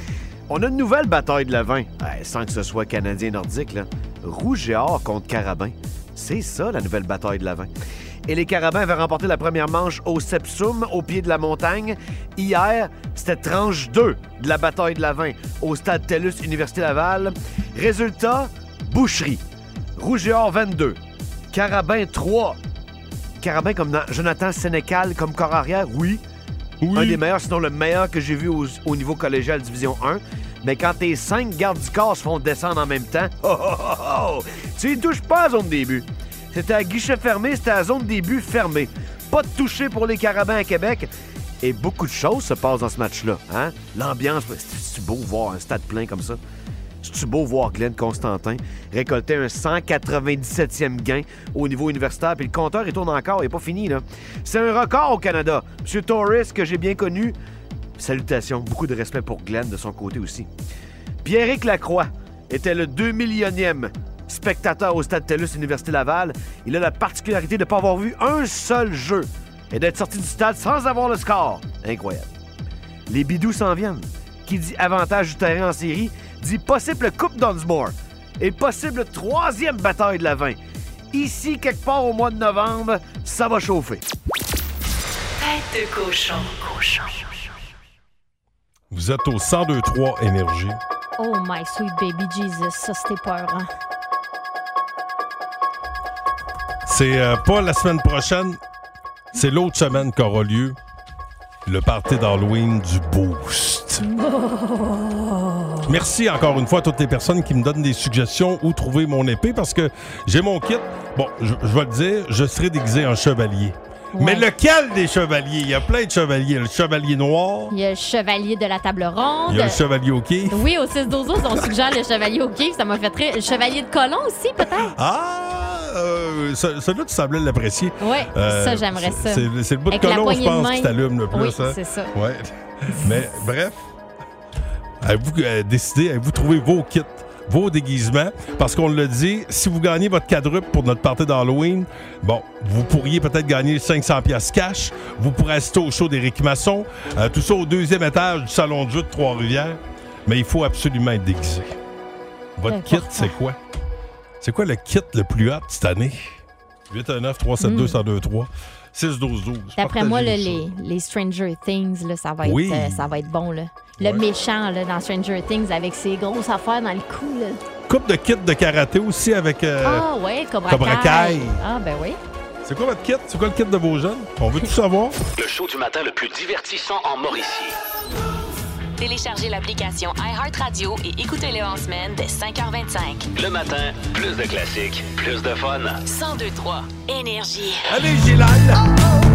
On a une nouvelle bataille de la vin. Eh, sans que ce soit canadien-nordique, là. Rouge et or contre Carabin. C'est ça, la nouvelle bataille de la vin. Et les Carabins avaient remporté la première manche au Sepsum, au pied de la montagne. Hier, c'était tranche 2 de la bataille de la vin au stade TELUS Université Laval. Résultat, boucherie. Rouge et or 22. Carabin 3. Carabin comme na- Jonathan Sénécal comme corps arrière, oui. Un des meilleurs, sinon le meilleur que j'ai vu au, au niveau collégial Division 1. Mais quand tes cinq gardes du corps se font descendre en même temps, oh, oh, oh, oh, tu y touches pas à zone début. C'était à guichet fermé, c'était à zone début fermée. Pas de toucher pour les carabins à Québec. Et beaucoup de choses se passent dans ce match-là. Hein? L'ambiance, c'est- c'est beau voir un stade plein comme ça. C'est beau voir Glenn Constantin récolter un 197e gain au niveau universitaire, puis le compteur il tourne encore, il n'est pas fini. là. C'est un record au Canada. Monsieur Torres, que j'ai bien connu, salutations, beaucoup de respect pour Glenn de son côté aussi. Pierrick Lacroix était le 2 millionième spectateur au Stade TELUS Université Laval. Il a la particularité de ne pas avoir vu un seul jeu et d'être sorti du stade sans avoir le score. Incroyable. Les bidous s'en viennent. Qui dit avantage du terrain en série dit possible Coupe d'Onsmore et possible troisième bataille de la vin. Ici, quelque part au mois de novembre, ça va chauffer. Tête de cochon. cochon. Vous êtes au 1023 Énergie. Oh my sweet baby Jesus, ça c'était peur. hein. C'est euh, pas la semaine prochaine, c'est l'autre semaine qu'aura lieu le party d'Halloween du Boost. Oh. Merci encore une fois à toutes les personnes qui me donnent des suggestions où trouver mon épée parce que j'ai mon kit. Bon, je, je vais le dire, je serai déguisé en chevalier. Mais lequel des chevaliers? Il y a plein de chevaliers. Le chevalier noir, Il y a le chevalier de la table ronde. il y a le chevalier au quai. Oui, au 6 12 on suggère le chevalier au kiff. Ça m'a fait très. Le chevalier de colon aussi, peut-être? Ah, euh, ce- celui-là, tu semblais l'apprécier. Oui, ça, j'aimerais ça. Euh, C'est c'est le bout de Avec la colon, je poignée de pense, main. qui t'allume le plus. Oui, hein. c'est ça. Ouais. Mais bref, avez-vous euh, décidé, avez-vous trouvé vos kits, vos déguisements? Parce qu'on le dit, si vous gagnez votre quadruple pour notre party d'Halloween, bon, vous pourriez peut-être gagner 500 pièces cash. Vous pourrez assister au show d'Éric Masson. Euh, tout ça au deuxième étage du Salon de jeu de Trois-Rivières. Mais il faut absolument être déguisé. Votre kit, Important. c'est quoi? C'est quoi le kit le plus hot cette année? 819 372 1023 6 12 12 D'après moi, là, les, les Stranger Things, là, ça, va être, Oui. euh, ça va être bon. Là. Le méchant là, dans Stranger Things avec ses grosses affaires dans le cou. là. Coupe de kit de karaté aussi avec. euh, Ah ouais, Cobra, Cobra Kai. Ah ben oui. C'est quoi votre kit? C'est quoi le kit de vos jeunes? On veut tout savoir. Le show du matin le plus divertissant en Mauricie. Téléchargez l'application iHeartRadio et écoutez-le en semaine dès 5h25. Le matin, plus de classiques, plus de fun. 1023 Énergie. Allez, Gilal!